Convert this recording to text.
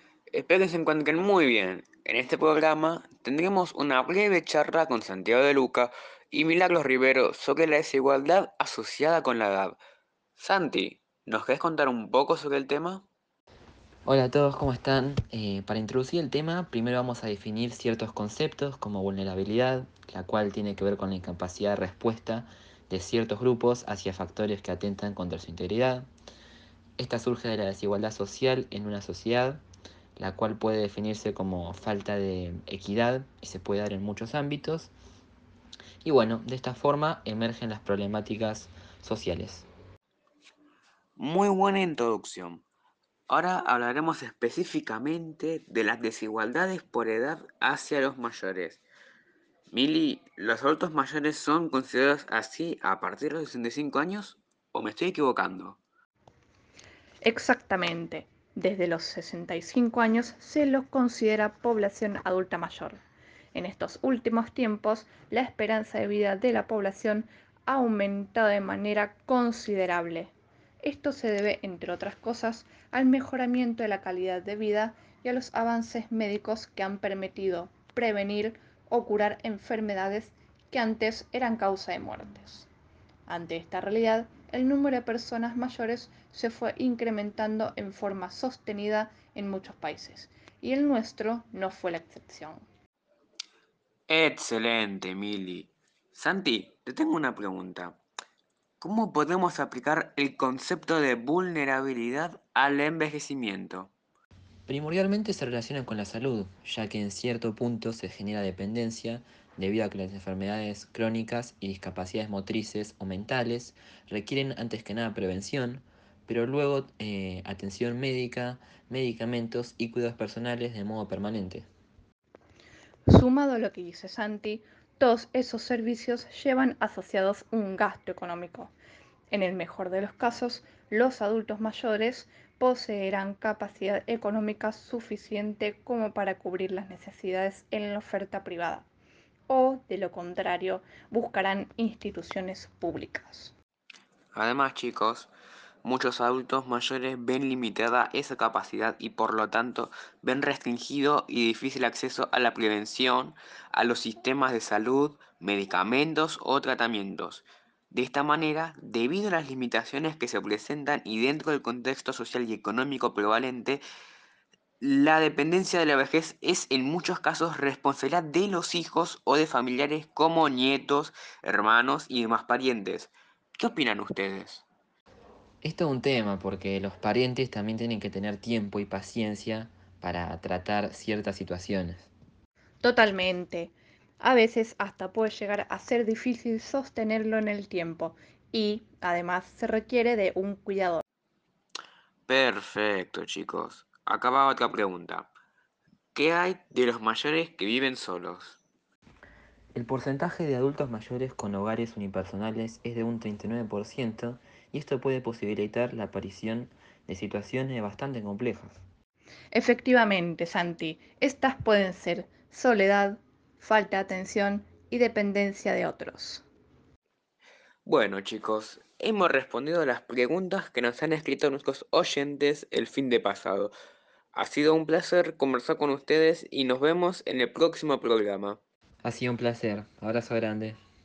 Espero que se encuentren muy bien. En este programa tendremos una breve charla con Santiago de Luca y Milagros Rivero sobre la desigualdad asociada con la edad. Santi, ¿nos querés contar un poco sobre el tema? Hola a todos, ¿cómo están? Eh, para introducir el tema, primero vamos a definir ciertos conceptos como vulnerabilidad, la cual tiene que ver con la incapacidad de respuesta de ciertos grupos hacia factores que atentan contra su integridad. Esta surge de la desigualdad social en una sociedad, la cual puede definirse como falta de equidad y se puede dar en muchos ámbitos. Y bueno, de esta forma emergen las problemáticas sociales. Muy buena introducción. Ahora hablaremos específicamente de las desigualdades por edad hacia los mayores. Mili, ¿los adultos mayores son considerados así a partir de los 65 años o me estoy equivocando? Exactamente. Desde los 65 años se los considera población adulta mayor. En estos últimos tiempos, la esperanza de vida de la población ha aumentado de manera considerable. Esto se debe, entre otras cosas, al mejoramiento de la calidad de vida y a los avances médicos que han permitido prevenir o curar enfermedades que antes eran causa de muertes. Ante esta realidad, el número de personas mayores se fue incrementando en forma sostenida en muchos países, y el nuestro no fue la excepción. Excelente, Mili. Santi, te tengo una pregunta. ¿Cómo podemos aplicar el concepto de vulnerabilidad al envejecimiento? Primordialmente se relaciona con la salud, ya que en cierto punto se genera dependencia debido a que las enfermedades crónicas y discapacidades motrices o mentales requieren antes que nada prevención, pero luego eh, atención médica, medicamentos y cuidados personales de modo permanente. Sumado a lo que dice Santi, todos esos servicios llevan asociados un gasto económico. En el mejor de los casos, los adultos mayores poseerán capacidad económica suficiente como para cubrir las necesidades en la oferta privada o, de lo contrario, buscarán instituciones públicas. Además, chicos, muchos adultos mayores ven limitada esa capacidad y por lo tanto ven restringido y difícil acceso a la prevención, a los sistemas de salud, medicamentos o tratamientos. De esta manera, debido a las limitaciones que se presentan y dentro del contexto social y económico prevalente, la dependencia de la vejez es en muchos casos responsabilidad de los hijos o de familiares como nietos, hermanos y demás parientes. ¿Qué opinan ustedes? Esto es un tema porque los parientes también tienen que tener tiempo y paciencia para tratar ciertas situaciones. Totalmente. A veces hasta puede llegar a ser difícil sostenerlo en el tiempo y además se requiere de un cuidador. Perfecto, chicos. Acaba otra pregunta. ¿Qué hay de los mayores que viven solos? El porcentaje de adultos mayores con hogares unipersonales es de un 39% y esto puede posibilitar la aparición de situaciones bastante complejas. Efectivamente, Santi, estas pueden ser soledad, falta de atención y dependencia de otros. Bueno, chicos, hemos respondido a las preguntas que nos han escrito nuestros oyentes el fin de pasado. Ha sido un placer conversar con ustedes y nos vemos en el próximo programa. Ha sido un placer. Abrazo grande.